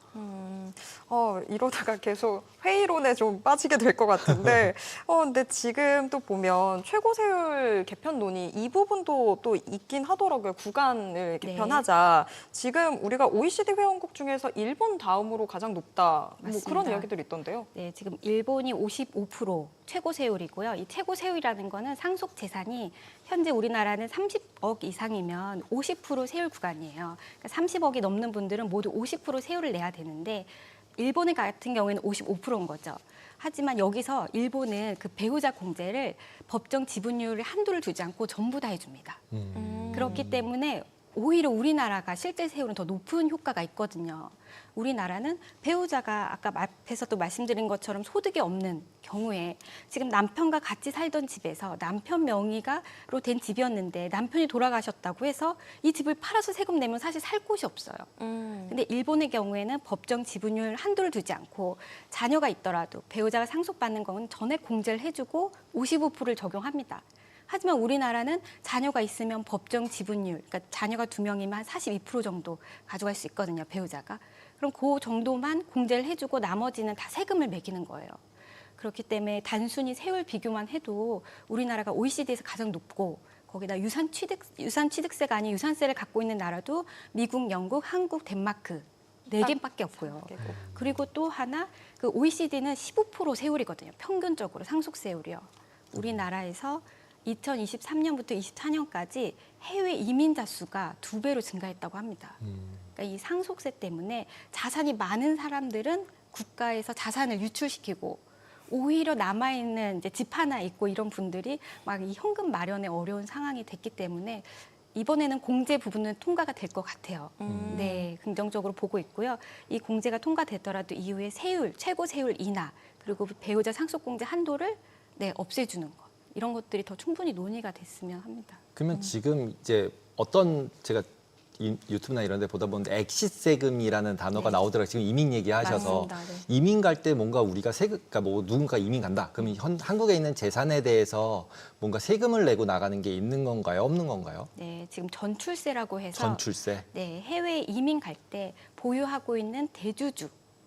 음, 어, 이러다가 계속 회의론에 좀 빠지게 될 것 같은데, 어, 근데 지금 또 보면 최고세율 개편 논의 이 부분도 또 있긴 하더라고요. 구간을 네. 개편하자. 지금 우리가 OECD 회원국 중에서 일본 다음으로 가장 높다. 뭐 맞습니다. 그런 이야기들이 있던데요. 네, 지금 일본이 55% 최고 세율이고요. 이 최고 세율이라는 거는 상속 재산이 현재 우리나라는 30억 이상이면 50% 세율 구간이에요. 그러니까 30억이 넘는 분들은 모두 50% 세율을 내야 되는데 일본의 같은 경우에는 55%인 거죠. 하지만 여기서 일본은 그 배우자 공제를 법정 지분율을 한도를 두지 않고 전부 다 해줍니다. 음. 그렇기 때문에 오히려 우리나라가 실제 세율은 더 높은 효과가 있거든요. 우리나라는 배우자가 아까 앞에서 또 말씀드린 것처럼 소득이 없는 경우에 지금 남편과 같이 살던 집에서 남편 명의가로 된 집이었는데 남편이 돌아가셨다고 해서 이 집을 팔아서 세금 내면 사실 살 곳이 없어요. 음. 근데 일본의 경우에는 법정 지분율 한도를 두지 않고 자녀가 있더라도 배우자가 상속받는 건 전액 공제를 해주고 55%를 적용합니다. 하지만 우리나라는 자녀가 있으면 법정 지분율, 그러니까 자녀가 두 명이면 한 42% 정도 가져갈 수 있거든요, 배우자가. 그럼 그 정도만 공제를 해주고 나머지는 다 세금을 매기는 거예요. 그렇기 때문에 단순히 세율 비교만 해도 우리나라가 OECD에서 가장 높고 거기다 유산 취득 유산 취득세가 아닌 유산세를 갖고 있는 나라도 미국, 영국, 한국, 덴마크 네딱 개밖에 없고요. 개고. 그리고 또 하나 그 OECD는 15% 세율이거든요. 평균적으로 상속 세율이요. 우리나라에서 2023년부터 24년까지 해외 이민자 수가 두 배로 증가했다고 합니다. 음. 그러니까 이 상속세 때문에 자산이 많은 사람들은 국가에서 자산을 유출시키고 오히려 남아 있는 이제 집 하나 있고 이런 분들이 막 이 현금 마련에 어려운 상황이 됐기 때문에 이번에는 공제 부분은 통과가 될 것 같아요. 음. 네, 긍정적으로 보고 있고요. 이 공제가 통과되더라도 이후에 세율, 최고 세율 인하 그리고 배우자 상속 공제 한도를 네, 없애주는 것 이런 것들이 더 충분히 논의가 됐으면 합니다. 그러면 지금 이제 어떤 제가 이- 유튜브나 이런 데 보다 보는데 엑시트 세금이라는 단어가 네. 나오더라고요. 지금 이민 얘기하셔서 맞습니다. 네. 이민 갈 때 뭔가 우리가 세금 그러니까 뭐 누군가 이민 간다. 그러면 현, 한국에 있는 재산에 대해서 뭔가 세금을 내고 나가는 게 있는 건가요? 없는 건가요? 네, 지금 전출세라고 해서 전출세. 네, 해외 이민 갈 때 보유하고 있는 대주주